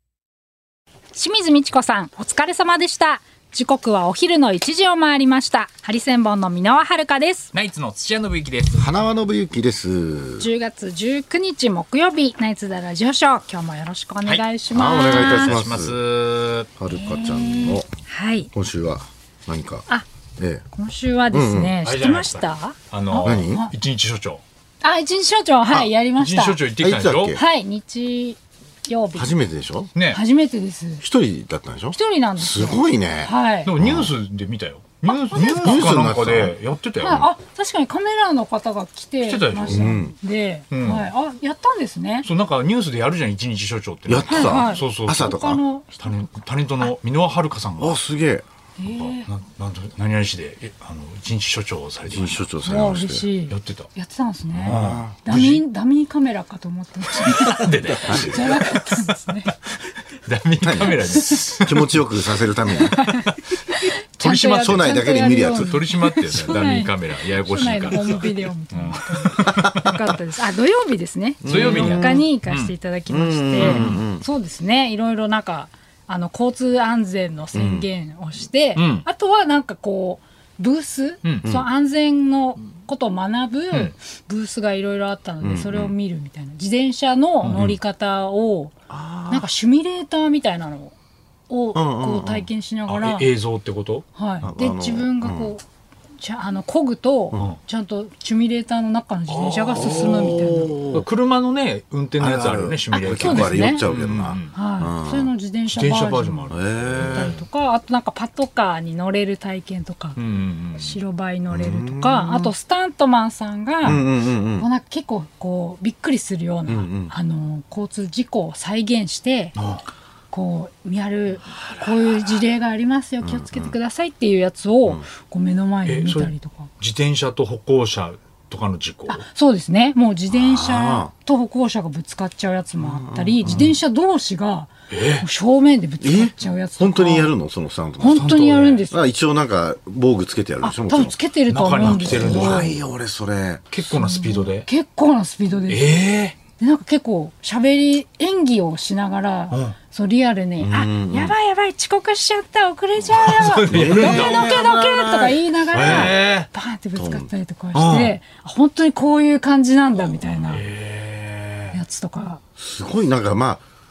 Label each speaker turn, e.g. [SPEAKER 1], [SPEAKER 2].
[SPEAKER 1] 清水美智子さんお疲れ様でした時刻はお昼の1時を回りましたハリセンボンの箕輪遥です
[SPEAKER 2] ナイツの土屋信之です。
[SPEAKER 3] 花輪信之です。
[SPEAKER 1] 10月19日木曜日ナイツダラジオショー今日もよろしくお願いします、
[SPEAKER 3] はいあお願いいた
[SPEAKER 2] お
[SPEAKER 3] し
[SPEAKER 2] 願いします。
[SPEAKER 3] はるかちゃんの
[SPEAKER 1] はい
[SPEAKER 3] 今週は何か。
[SPEAKER 1] あ
[SPEAKER 3] え
[SPEAKER 1] 今週はですね、
[SPEAKER 2] あ
[SPEAKER 1] 知っ
[SPEAKER 2] れじ
[SPEAKER 1] て
[SPEAKER 2] ゃない
[SPEAKER 1] ま
[SPEAKER 2] です
[SPEAKER 1] し
[SPEAKER 2] か
[SPEAKER 1] た
[SPEAKER 2] あの
[SPEAKER 3] 何
[SPEAKER 2] 一日所長。
[SPEAKER 1] あ一日所長はいやりま
[SPEAKER 2] 一
[SPEAKER 1] した
[SPEAKER 2] 日所長行ってきたんでし
[SPEAKER 3] あ
[SPEAKER 2] ょ
[SPEAKER 3] いつだっ。
[SPEAKER 1] はい日曜
[SPEAKER 3] え
[SPEAKER 1] 日
[SPEAKER 3] 初めてでしょ。
[SPEAKER 2] ね。
[SPEAKER 1] 初めてです
[SPEAKER 3] 一人だったんでしょ。
[SPEAKER 1] 一人なんです
[SPEAKER 3] す
[SPEAKER 1] よ
[SPEAKER 3] ごいね。
[SPEAKER 1] はい
[SPEAKER 2] でもニュースで見たよ。ニュースニュ
[SPEAKER 3] ニ
[SPEAKER 2] ー
[SPEAKER 3] ュー
[SPEAKER 2] ス
[SPEAKER 3] ス
[SPEAKER 2] か
[SPEAKER 3] に
[SPEAKER 2] な
[SPEAKER 3] なんっ
[SPEAKER 2] か
[SPEAKER 3] てた
[SPEAKER 2] でやってたよ。
[SPEAKER 1] はい、あ確かにカメラの方が来て
[SPEAKER 2] 来てたでしょ
[SPEAKER 1] ましたんで、
[SPEAKER 2] ん
[SPEAKER 1] はい、あやったんですね。
[SPEAKER 2] そうなんかニュースでやるじゃん一日所長って。
[SPEAKER 3] やって
[SPEAKER 1] はいは
[SPEAKER 3] た
[SPEAKER 1] い。
[SPEAKER 2] そうそう
[SPEAKER 3] 朝と
[SPEAKER 1] 他
[SPEAKER 3] か。
[SPEAKER 1] の
[SPEAKER 2] タレンタレントの箕輪遥さんが
[SPEAKER 3] あ、すげえ。
[SPEAKER 2] ななんと何々市でえあの一日所長をされてい
[SPEAKER 3] 新
[SPEAKER 2] ま
[SPEAKER 3] 所
[SPEAKER 2] し
[SPEAKER 3] 長さん
[SPEAKER 1] わあ
[SPEAKER 3] ま
[SPEAKER 1] 嬉
[SPEAKER 3] して。
[SPEAKER 1] しい
[SPEAKER 2] た。やってた。
[SPEAKER 1] やってたんですね。ダミーダミーカメラかと思ってました。
[SPEAKER 2] なんでだよ。
[SPEAKER 1] じゃなかったんですね。
[SPEAKER 2] ダミーカメラで
[SPEAKER 3] 気持ちよくさせるた めに。
[SPEAKER 2] 取り締まっ
[SPEAKER 3] 署内だけで見るやつ
[SPEAKER 2] 取り締まってるよね
[SPEAKER 1] そう
[SPEAKER 2] ダミーカメラややこし
[SPEAKER 1] 社
[SPEAKER 2] い
[SPEAKER 1] 内
[SPEAKER 2] か
[SPEAKER 1] の
[SPEAKER 2] ら
[SPEAKER 1] ホー
[SPEAKER 2] さ
[SPEAKER 1] ム。ビデオみたいな。よかったです。あ土曜日ですね。
[SPEAKER 2] 土曜日に
[SPEAKER 1] 14日に行かせていただきまして、そうですね。いろいろなんかあの交通安全の宣言をして、
[SPEAKER 2] ん
[SPEAKER 1] あとはなんかこう。ブース、
[SPEAKER 2] ん
[SPEAKER 1] その安全のことを学ぶブースがいろいろあったので、それを見るみたいな自転車の乗り方を、なんかシミュレーターみたいなのをこう体験しながら、
[SPEAKER 2] あえ映像ってこと？
[SPEAKER 1] はい、で
[SPEAKER 3] あの
[SPEAKER 1] 自分がこう、ちゃあの漕ぐと、ちゃんとシミュレーターの中の自転車が進むみたいな、
[SPEAKER 2] 車のね運転のやつあるよねシミュレータ
[SPEAKER 3] 結
[SPEAKER 2] ー
[SPEAKER 1] あ
[SPEAKER 3] 構
[SPEAKER 1] そ
[SPEAKER 3] あ
[SPEAKER 1] うですね
[SPEAKER 3] れ酔っちゃうけどな。
[SPEAKER 1] はいそういうの自転車
[SPEAKER 2] 自転車
[SPEAKER 1] バ
[SPEAKER 2] バ
[SPEAKER 1] ー
[SPEAKER 2] ー
[SPEAKER 1] ジョ
[SPEAKER 2] ジョ
[SPEAKER 1] ン
[SPEAKER 2] ン
[SPEAKER 1] も
[SPEAKER 2] も
[SPEAKER 1] あ
[SPEAKER 2] あ
[SPEAKER 1] っ
[SPEAKER 2] る。
[SPEAKER 3] え
[SPEAKER 1] たりとかあとなんかパトカーに乗れる体験とか、
[SPEAKER 2] うんうん
[SPEAKER 1] 白バイ乗れるとかあとスタントマンさんが、
[SPEAKER 3] え。うんうんうん。
[SPEAKER 1] こうなんか結構こうびっくりするような、あの交通事故を再現して、こうやるこういう事例がありますよ気をつけてくださいっていうやつを、こう目の前に見たりとか。
[SPEAKER 2] 自転車と歩行者とかの事故。
[SPEAKER 1] そうですねもう自転車と歩行者がぶつかっちゃうやつもあったり自転車同士が正面でぶつかっちゃうやつとか
[SPEAKER 3] 本当にやるのそのスタントの。
[SPEAKER 1] 本当にやるんですよ
[SPEAKER 3] あ、一応なんか防具つけてやる
[SPEAKER 1] あ
[SPEAKER 3] でしょ。
[SPEAKER 1] 多
[SPEAKER 3] もちろん
[SPEAKER 1] 分つけてると思うんですけ
[SPEAKER 2] 中に
[SPEAKER 1] ど
[SPEAKER 2] 着てるん
[SPEAKER 3] 怖いよ俺それ。
[SPEAKER 2] 結構なスピードで。
[SPEAKER 1] 結構なスピードです
[SPEAKER 2] ええ
[SPEAKER 1] でなんか結構喋り演技をしながら、
[SPEAKER 2] ん
[SPEAKER 1] そうリアルに「あやばいやばい遅刻しちゃった遅れちゃうよどけどけどけ」とか言いながら、
[SPEAKER 2] え
[SPEAKER 1] バーンってぶつかったりとかして、あ本当にこういう感じなんだみたいなやつとか。
[SPEAKER 3] すごいなんかま